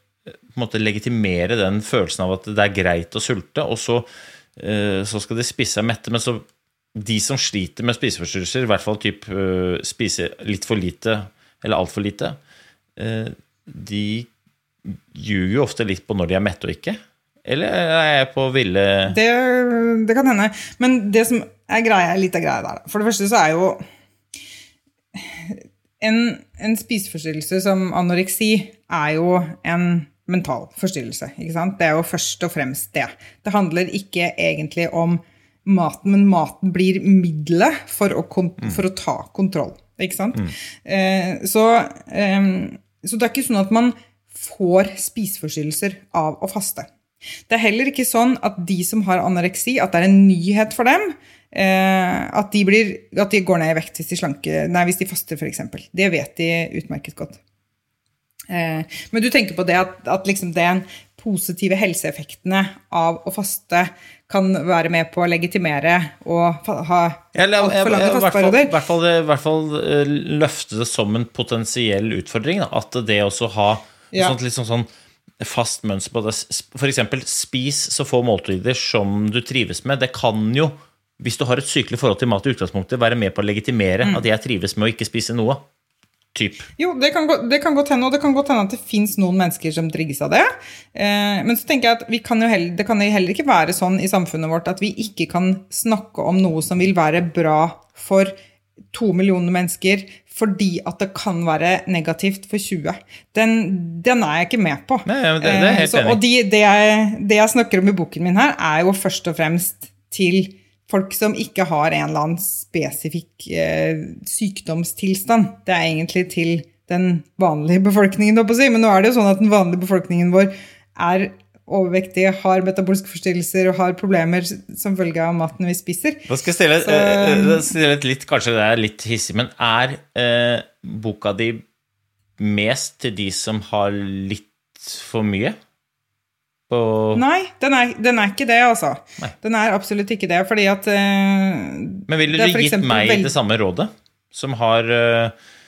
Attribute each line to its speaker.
Speaker 1: på en måte legitimere den følelsen av at det er greit å sulte, og så, eh, så skal de spise seg mette, men så de som sliter med spiseforstyrrelser, i hvert fall typ øh, spise litt for lite eller altfor lite, de ljuger jo ofte litt på når de er mette og ikke. Eller er jeg på ville
Speaker 2: Det, det kan hende. Men det som er greia, litt av greia der. For det første så er jo en, en spiseforstyrrelse som anoreksi er jo en mental forstyrrelse. ikke sant? Det er jo først og fremst det. Det handler ikke egentlig om maten, men maten blir middelet for å, for å ta kontroll. Ikke sant? Eh, så, eh, så det er ikke sånn at man får spiseforstyrrelser av å faste. Det er heller ikke sånn at de som har anoreksi, at det er en nyhet for dem. Eh, at, de blir, at de går ned i vekt hvis de, slanke, nei, hvis de faster, f.eks. Det vet de utmerket godt. Eh, men du tenker på det at, at liksom den positive helseeffektene av å faste kan være med på å legitimere og ha altfor lange
Speaker 1: i hvert fall- hvert fall, i hvert fall eh, løfte det som en potensiell utfordring. Da. At det også ha
Speaker 2: Ja.
Speaker 1: sånt, liksom sånn fast mønster på det. For eksempel spis så få måltider som du trives med. Det kan jo, hvis du har et sykelig forhold til mat i utgangspunktet, være med på å legitimere
Speaker 2: Mm.
Speaker 1: at jeg trives med å ikke spise noe. Typ.
Speaker 2: Jo, det kan, det kan godt hende, og det kan godt hende at det fins noen mennesker som trigges av det. Eh, men så tenker jeg at vi kan heller, det kan jo heller ikke være sånn i samfunnet vårt at vi ikke kan snakke om noe som vil være bra for to millioner mennesker, fordi at det kan være negativt for 20. Den, den er jeg ikke med på.
Speaker 1: Nei, det- det er jeg helt
Speaker 2: så, og de, det, jeg, det jeg snakker om i boken min her, er jo først og fremst til folk som ikke har en eller annen spesifikk eh, sykdomstilstand. Det er egentlig til den vanlige befolkningen, men nå er det jo sånn at den vanlige befolkningen vår er overvektige, har metabolske forstyrrelser og har problemer som følge av maten vi spiser.
Speaker 1: Da skal jeg stille,
Speaker 2: Så-
Speaker 1: eh, stille litt, kanskje det er litt hissig, men er uh, boka di mest til de som har litt for mye? På
Speaker 2: Nei, den er, den er ikke det, altså.
Speaker 1: Nei.
Speaker 2: Den er absolutt ikke det, fordi at uh,
Speaker 1: Men ville du gitt meg det samme rådet? Som har eh,